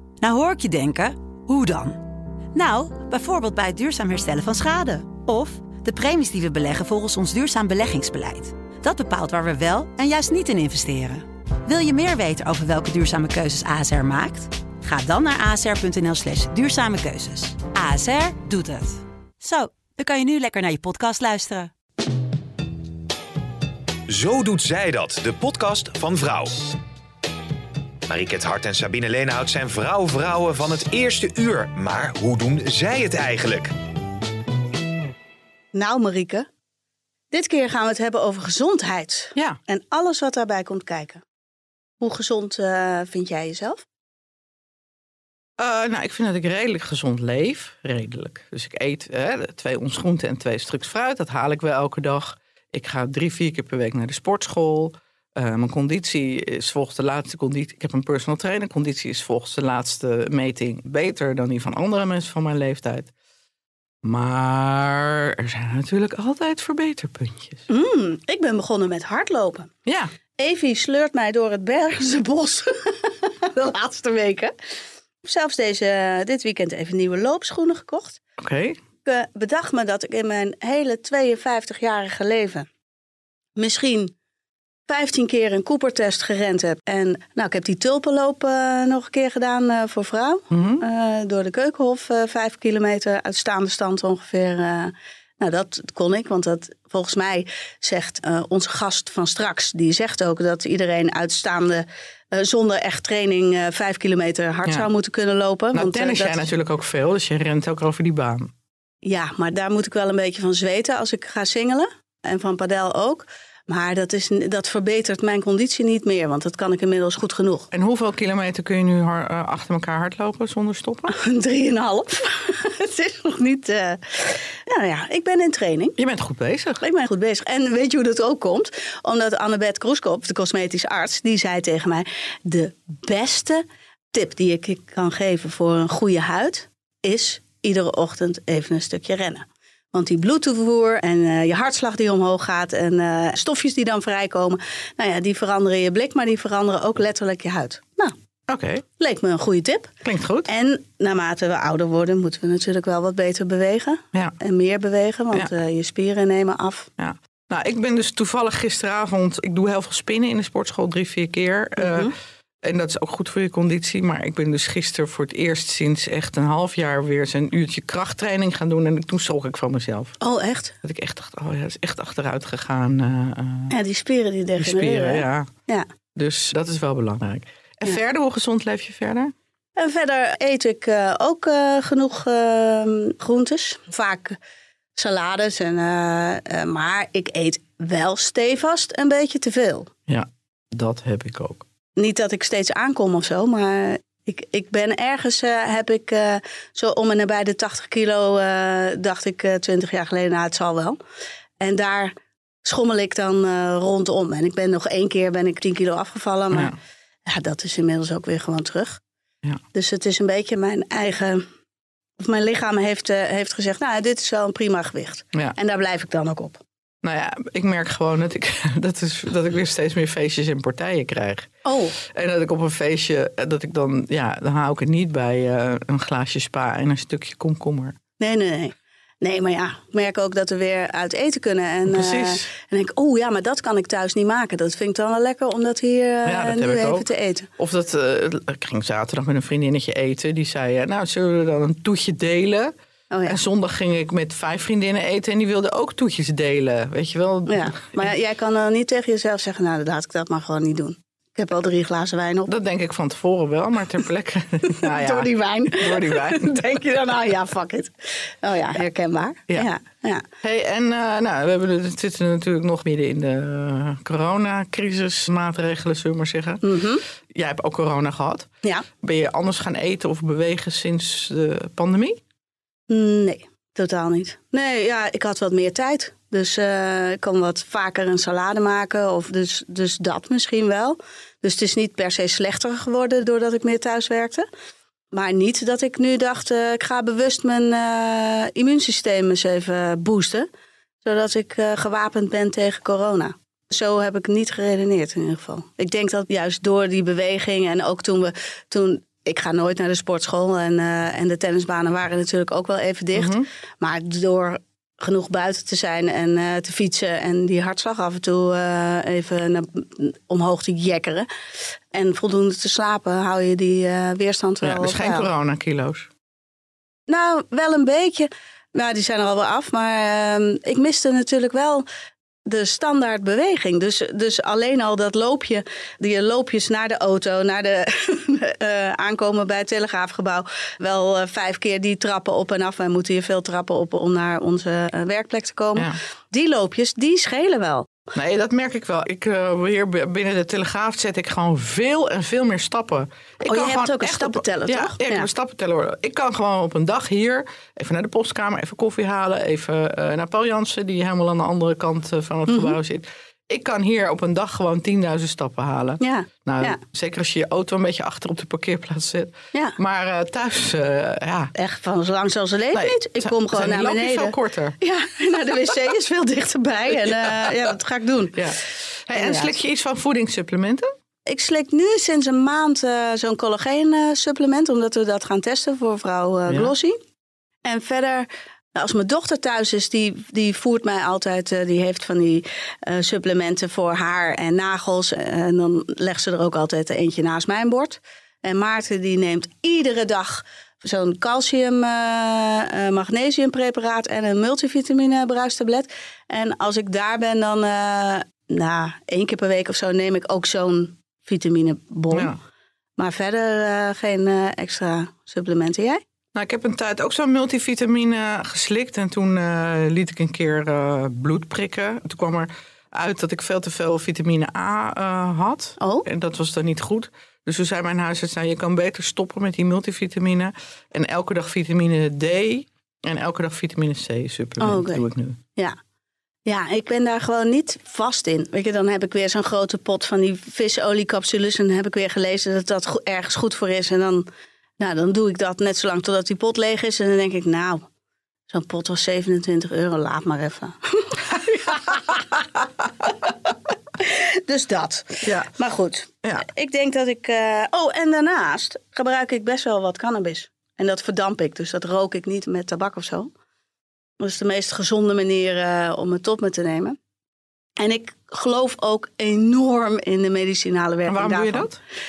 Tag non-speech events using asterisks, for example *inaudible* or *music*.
Nou hoor ik je denken, hoe dan? Nou, bijvoorbeeld bij het duurzaam herstellen van schade. Of de premies die we beleggen volgens ons duurzaam beleggingsbeleid. Dat bepaalt waar we wel en juist niet in investeren. Wil je meer weten over welke duurzame keuzes ASR maakt? Ga dan naar asr.nl slash duurzame keuzes. ASR doet het. Zo, dan kan je nu lekker naar je podcast luisteren. Zo doet zij dat, de podcast van Vrouw. Mariket Hart en Sabine Leenhout zijn vrouw-vrouwen van het eerste uur. Maar hoe doen zij het eigenlijk? Nou, Marieke, dit keer gaan we het hebben over gezondheid. Ja. En alles wat daarbij komt kijken. Hoe gezond eh, vind jij jezelf? Uh, nou, ik vind dat ik redelijk gezond leef. Redelijk. Dus ik eet hè, twee ons groenten en twee stuks fruit. Dat haal ik wel elke dag. Ik ga drie, vier keer per week naar de sportschool. Uh, mijn conditie is volgens de laatste conditie. Ik heb een personal trainer. Conditie is volgens de laatste meting beter dan die van andere mensen van mijn leeftijd. Maar er zijn natuurlijk altijd verbeterpuntjes. Mm, ik ben begonnen met hardlopen. Ja. Evie sleurt mij door het Bergse bos *laughs* de laatste weken. Zelfs deze, dit weekend even nieuwe loopschoenen gekocht. Oké. Ik uh, bedacht me dat ik in mijn hele 52-jarige leven misschien 15 keer een Cooper-test gerend heb. En nou, ik heb die tulpenloop uh, nog een keer gedaan uh, voor vrouw. Mhm. Mm -hmm. door de Keukenhof, vijf kilometer uit staande stand ongeveer. nou, dat kon ik, want dat volgens mij zegt onze gast van straks... die zegt ook dat iedereen uitstaande zonder echt training... vijf kilometer hard ja. zou moeten kunnen lopen. Nou, want, tennis dat... jij natuurlijk ook veel, dus je rent ook over die baan. Ja, maar daar moet ik wel een beetje van zweten als ik ga singelen. En van padel ook. Maar dat, is, dat verbetert mijn conditie niet meer, want dat kan ik inmiddels goed genoeg. En hoeveel kilometer kun je nu uh, achter elkaar hardlopen zonder stoppen? *laughs* Drieënhalf. *laughs* Het is nog niet. Uh... Nou ja, ik ben in training. Je bent goed bezig. Ik ben goed bezig. En weet je hoe dat ook komt? Omdat Annabeth Kroeskop, de cosmetische arts, die zei tegen mij: de beste tip die ik kan geven voor een goede huid is iedere ochtend even een stukje rennen. Want die bloedtoevoer en uh, je hartslag die omhoog gaat en uh, stofjes die dan vrijkomen, nou ja, die veranderen je blik, maar die veranderen ook letterlijk je huid. Nou, oké. Okay. Leek me een goede tip. Klinkt goed. En naarmate we ouder worden, moeten we natuurlijk wel wat beter bewegen. Ja. En meer bewegen, want ja. uh, je spieren nemen af. Ja. Nou, ik ben dus toevallig gisteravond, ik doe heel veel spinnen in de sportschool, drie, vier keer. -hmm. En dat is ook goed voor je conditie. Maar ik ben dus gisteren voor het eerst sinds echt een half jaar weer een uurtje krachttraining gaan doen. En toen schrok ik van mezelf. Oh, echt? Dat ik echt dacht, oh ja, dat is echt achteruit gegaan. Uh, ja, die spieren die degenereren. Die spieren, ja. ja. Dus dat is wel belangrijk. En ja. verder, hoe gezond leef je verder? En verder eet ik uh, ook uh, genoeg uh, groentes. Vaak salades. En, maar ik eet wel stevast een beetje te veel. Ja, dat heb ik ook. Niet dat ik steeds aankom of zo, maar ik, ik ben ergens, uh, heb ik uh, zo om en nabij de 80 kilo, uh, dacht ik 20 jaar geleden, nou het zal wel. En daar schommel ik dan rondom. En ik ben nog één keer ben ik 10 kilo afgevallen, maar ja. ja dat is inmiddels ook weer gewoon terug. Ja. Dus het is een beetje mijn eigen, of mijn lichaam heeft, heeft gezegd, nou dit is wel een prima gewicht. Ja. En daar blijf ik dan ook op. Nou ja, ik merk gewoon dat ik, *laughs* dat, is, dat ik weer steeds meer feestjes en partijen krijg. Oh. En dat ik op een feestje, dat ik dan, ja, dan hou ik het niet bij uh, een glaasje spa en een stukje komkommer. Nee, nee, nee. Nee, maar ja, ik merk ook dat we weer uit eten kunnen. En, Precies. Uh, en denk oh ja, maar dat kan ik thuis niet maken. Dat vind ik dan wel lekker om dat hier uh, ja, dat nu even ook. te eten. Of dat, ik ging zaterdag met een vriendinnetje eten. Die zei, nou zullen we dan een toetje delen? Oh ja. En zondag ging ik met vijf vriendinnen eten en die wilden ook toetjes delen. Weet je wel? Ja, maar jij kan dan niet tegen jezelf zeggen, nou laat ik dat maar gewoon niet doen. Ik heb al drie glazen wijn op. Dat denk ik van tevoren wel, maar ter plekke. *laughs* nou ja, door die wijn. Door die wijn. *laughs* denk je dan, nou ja, fuck it. Oh ja, herkenbaar. Ja. ja, ja. Hey, en uh, nou, we hebben, zitten natuurlijk nog midden in de uh, coronacrisismaatregelen, zullen we maar zeggen. Mm -hmm. Jij hebt ook corona gehad. Ja. Ben je anders gaan eten of bewegen sinds de pandemie? Nee, totaal niet. Nee, ja, ik had wat meer tijd. Dus uh, ik kon wat vaker een salade maken. Of dus, dus dat misschien wel. Dus het is niet per se slechter geworden doordat ik meer thuis werkte. Maar niet dat ik nu dacht, uh, ik ga bewust mijn uh, immuunsysteem eens even boosten. zodat ik eh, gewapend ben tegen corona. Zo heb ik niet geredeneerd in ieder geval. Ik denk dat juist door die beweging en ook toen we toen ik ga nooit naar de sportschool en, eh, en de tennisbanen waren natuurlijk ook wel even dicht. Mhm. Maar door genoeg buiten te zijn en eh, te fietsen en die hartslag af en toe eh, even naar, omhoog te jekkeren en voldoende te slapen, hou je die weerstand wel Ja, dus geen coronakilo's. Nou, wel een beetje. Nou, die zijn er al wel af. Maar ehm, ik miste natuurlijk wel de standaard beweging. Dus, dus alleen al dat loopje, die loopjes naar de auto, naar de *laughs* eh, aankomen bij het Telegraafgebouw. Wel eh, vijf keer die trappen op en af. Wij moeten hier veel trappen op om naar onze eh, werkplek te komen. Ja. Die loopjes, die schelen wel. Nee, dat merk ik wel. Ik, eh, hier b- binnen de Telegraaf zet ik gewoon veel en veel meer stappen. Ik Oh, je hebt ook een stappenteller, ja, toch? Ja, ik heb een stappenteller. Ik kan gewoon op een dag hier even naar de postkamer, even koffie halen, even eh, naar Paul Jansen, die helemaal aan de andere kant eh, van het Mhm. gebouw zit. Ik kan hier op een dag gewoon 10.000 stappen halen. Ja, Nou, ja. zeker als je je auto een beetje achter op de parkeerplaats zet. ja. Maar eh, thuis, eh, ja. Echt van zo lang zal ze leven Nee, niet. Ik kom gewoon naar beneden. veel korter. Ja, *laughs* naar de wc is veel dichterbij. En eh, *laughs* ja, dat ga ik doen. Ja. Hey, en slik je iets van voedingssupplementen? Ik slik nu sinds een maand zo'n collageen supplement, omdat we dat gaan testen voor vrouw. Glossy. En verder, nou, als mijn dochter thuis is, die, die voert mij altijd, eh, die heeft van die eh, supplementen voor haar en nagels. En dan legt ze er ook altijd eentje naast mijn bord. En Maarten die neemt iedere dag zo'n calcium, eh, magnesiumpreparaat en een multivitamine bruistablet. En als ik daar ben, dan nou, één keer per week of zo neem ik ook zo'n vitaminebom. Ja. Maar verder geen extra supplementen. Jij? Nou, ik heb een tijd ook zo'n multivitamine geslikt. En toen eh, liet ik een keer eh, bloed prikken. Toen kwam er uit dat ik veel te veel vitamine A eh, had. Oh, En dat was dan niet goed. Dus toen zei mijn huisarts, nou, je kan beter stoppen met die multivitamine. En elke dag vitamine D en elke dag vitamine C supplement Oh, doe ik nu. ja. Ja, ik ben daar gewoon niet vast in. Weet je, dan heb ik weer zo'n grote pot van die visoliecapsules. En dan heb ik weer gelezen dat dat ergens goed voor is. En dan, nou, dan doe ik dat net zolang totdat die pot leeg is. En dan denk ik, nou, zo'n pot was 27 euro, laat maar even. *laughs* dus dat. Ja. Maar goed, Ja. ik denk dat ik. eh, Oh, en daarnaast gebruik ik best wel wat cannabis. En dat verdamp ik, dus dat rook ik niet met tabak of zo. Dat is de meest gezonde manier eh, om het tot me te nemen. En ik geloof ook enorm in de medicinale En werking waarom doe je daarvan. dat?